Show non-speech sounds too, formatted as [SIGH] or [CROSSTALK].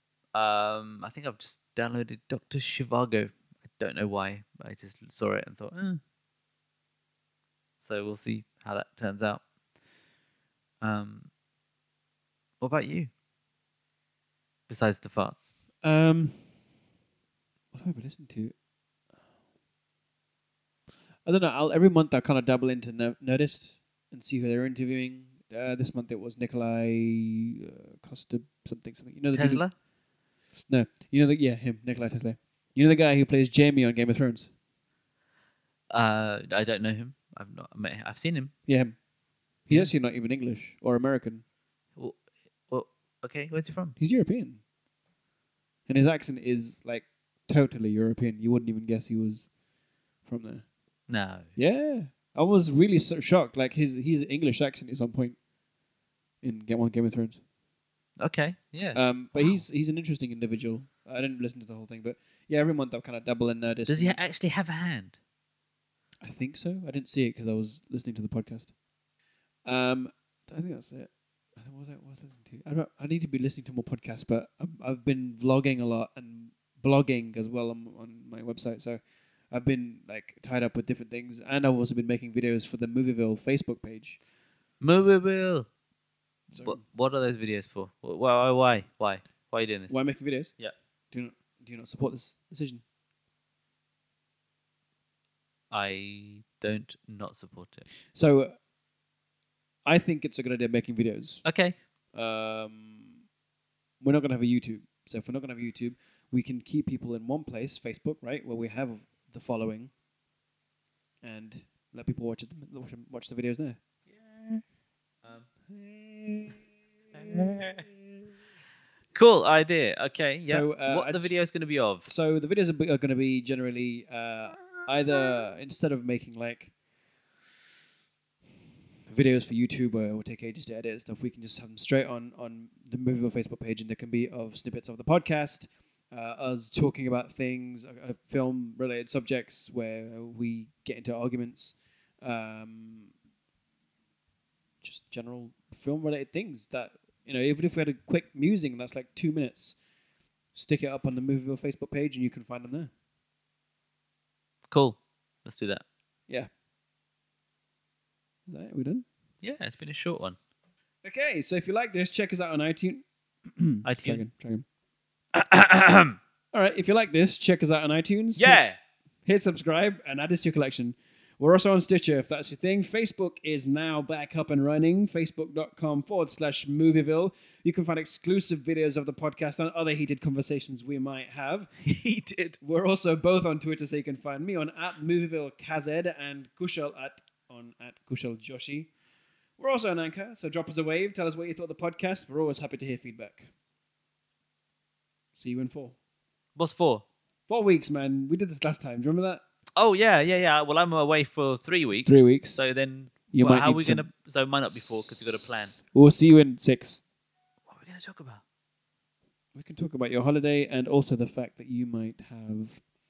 Um, I think I've just downloaded Doctor Shivago. I don't know why. I just saw it and thought, eh. so we'll see how that turns out. Um, what about you? Besides the farts, Um, what have I been listening to? I don't know. I'll, every month I kind of dabble into Nerd- Nerdist and see who they're interviewing. Uh, this month it was Nikolai uh, Costa something something. You know the dude who- Tesla. no, you know the yeah him Nikolai Tesla. You know the guy who plays Jamie on Game of Thrones. Uh, I don't know him. I've not. I mean, I've seen him. Yeah, him. He's Yeah. actually not even English or American. Well, well, okay. Where's he from? He's European, and his accent is like totally European. You wouldn't even guess he was from there. No. Yeah, I was really so shocked. Like his his English accent is on point in Game One Game of Thrones. Okay. Yeah. Um, but Wow. he's he's an interesting individual. I didn't listen to the whole thing, but yeah, every month I've kind of double in Nerdist. Does he ha- actually have a hand? I think so. I didn't see it because I was listening to the podcast. Um, I think that's it. I think- What was I, what was I listening to? I, don't, I need to be listening to more podcasts, but I've, I've been vlogging a lot and blogging as well on, on my website. So I've been like tied up with different things, and I've also been making videos for the Movieville Facebook page. Movie Bill. So What, what are those videos for? Wh- Why? Why? Why? Why, why are you doing this? Why making videos? Yeah. Do you not do you not support this decision? Mm. I don't not support it. So I think it's a good idea making videos. Okay. Um, we're not going to have a YouTube. So if we're not going to have a YouTube, we can keep people in one place, Facebook, right, where we have the following, and let people watch it, watch, watch the videos there. cool idea. Okay, yeah. So, uh, what I the just- video's going to be of? So the videos are, are going to be generally uh, either instead of making like videos for YouTube where it will take ages to edit and stuff, we can just have them straight on on the movable Facebook page, and there can be of snippets of the podcast, uh, us talking about things, uh, film related subjects where we get into arguments, um, just general film related things that you know even if we had a quick musing that's like two minutes stick it up on the Movieville Facebook page and you can find them there. Cool. Let's do that. Is that it? We done? Yeah, it's been a short [COUGHS] one. [COUGHS] Okay, so if you like this, check us out on [CLEARS THROAT] iTunes. iTunes. Try again, try again. All right, if you like this, check us out on iTunes. yeah. Hit, hit subscribe and add us to your collection. We're also on Stitcher if that's your thing. Facebook is now back up and running. Facebook.com forward slash Movieville. You can find exclusive videos of the podcast and other heated conversations we might have. he did. We're also both on Twitter, so you can find me on at Movieville KZ and Kushal at on at Kushal Joshi. We're also on Anchor, so drop us a wave. Tell us what you thought of the podcast. We're always happy to hear feedback. See you in four. What's for? Four weeks, man. We did this last time. Do you remember that? Oh yeah, yeah, yeah. Well, I'm away for three weeks. Three weeks. So then, You well, might how are need we some- gonna? So it might not be four because we've got a plan. We'll see you in six. What are we gonna talk about? We can talk about your holiday and also the fact that you might have